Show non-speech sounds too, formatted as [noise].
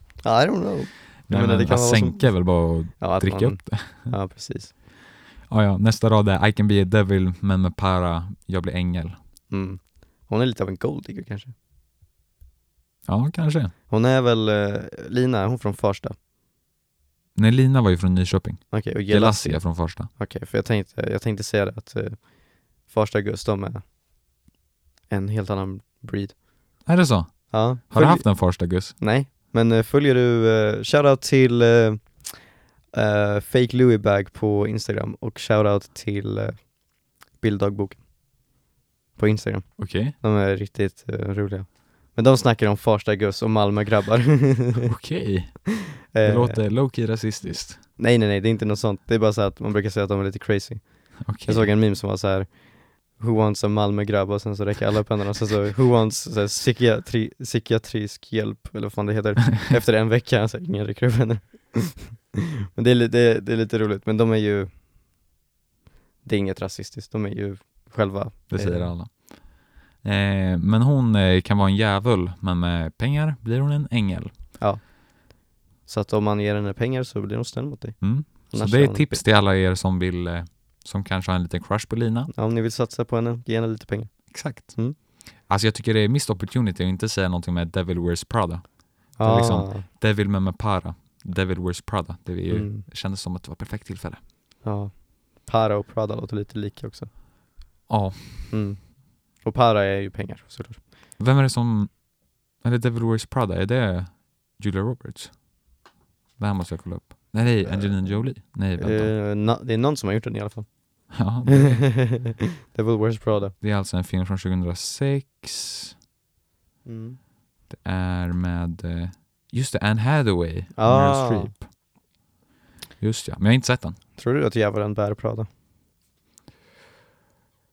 I don't know. Nej, menar, men det kan att vara som- sänka är väl bara att Ja, att dricka man- upp det. [laughs] Ja, precis. Ja, ja, nästa rad är I can be a devil men med para, jag blir ängel. Mm. Hon är lite av en golddigger kanske. Ja, kanske. Hon är väl, eh, Lina, är hon från Farsta? Nej, Lina var ju från Nyköping. Okej, och Gelassie. Gelassia Okej, från Farsta. för jag tänkte, jag tänkte säga det att eh, Farsta och Gus, de är en helt annan breed. Är det så? Ja. Har du haft en Farsta-Gus? Nej, men eh, följer du, eh, shoutout till eh, eh, Fake Louis Bag på Instagram och shoutout till eh, Bilddagboken på Instagram. [laughs] Okej. De är riktigt eh, roliga. Men de snackar om Farsta Gus och [laughs] Eh, Malmögrabbar. Okej. Det Eh, låter low-key rasistiskt. Nej nej nej, det är inte något sånt. Det är bara så att man brukar säga att de är lite crazy. Jag såg Okej. en meme som var så här Who wants a Malmögrabb? Och sen så räcker alla upp händerna och sen så Who wants så här, psykiatri, psykiatrisk hjälp? Eller vad fan det heter. [laughs] Efter en vecka, så här, ingen räcker upp händerna. [laughs] men det är, li- det, det är lite roligt, men de är ju Det är inget rasistiskt, de är ju själva Det säger eh, alla. Eh, men hon eh, kan vara en djävul, men med pengar blir hon en ängel. Så att om man ger henne pengar så blir hon snäll mot dig. Mm. Så Annars det är är hon- tips till alla er som vill, eh, som kanske har en liten crush på Lina. Ja, om ni vill satsa på henne, ge henne lite pengar. Exakt. Mm. Alltså jag tycker det är missed opportunity att inte säga någonting med Devil Wears Prada. är liksom- Ah, Devil med med para. Devil Wears Prada. Det är ju, Mm. kändes som att det var perfekt tillfälle. Ja. Para och Prada låter lite lika också. Ja, Mm. Och para är ju pengar såklart. vem är det som, eller Devil Wears Prada, är det Julia Roberts? Det här måste jag kolla upp. Nej, det är Angelina Jolie. Nej, vänta. Eh, na- det är någon som har gjort den i alla fall. [laughs] Ja, Devil Wears Prada. det är alltså en film från 2006. Mm. Det är med, eh, just det, Anne Hathaway. och Ah. Meryl Streep. Just ja, men jag har inte sett den. Tror du att djävulen bär Prada?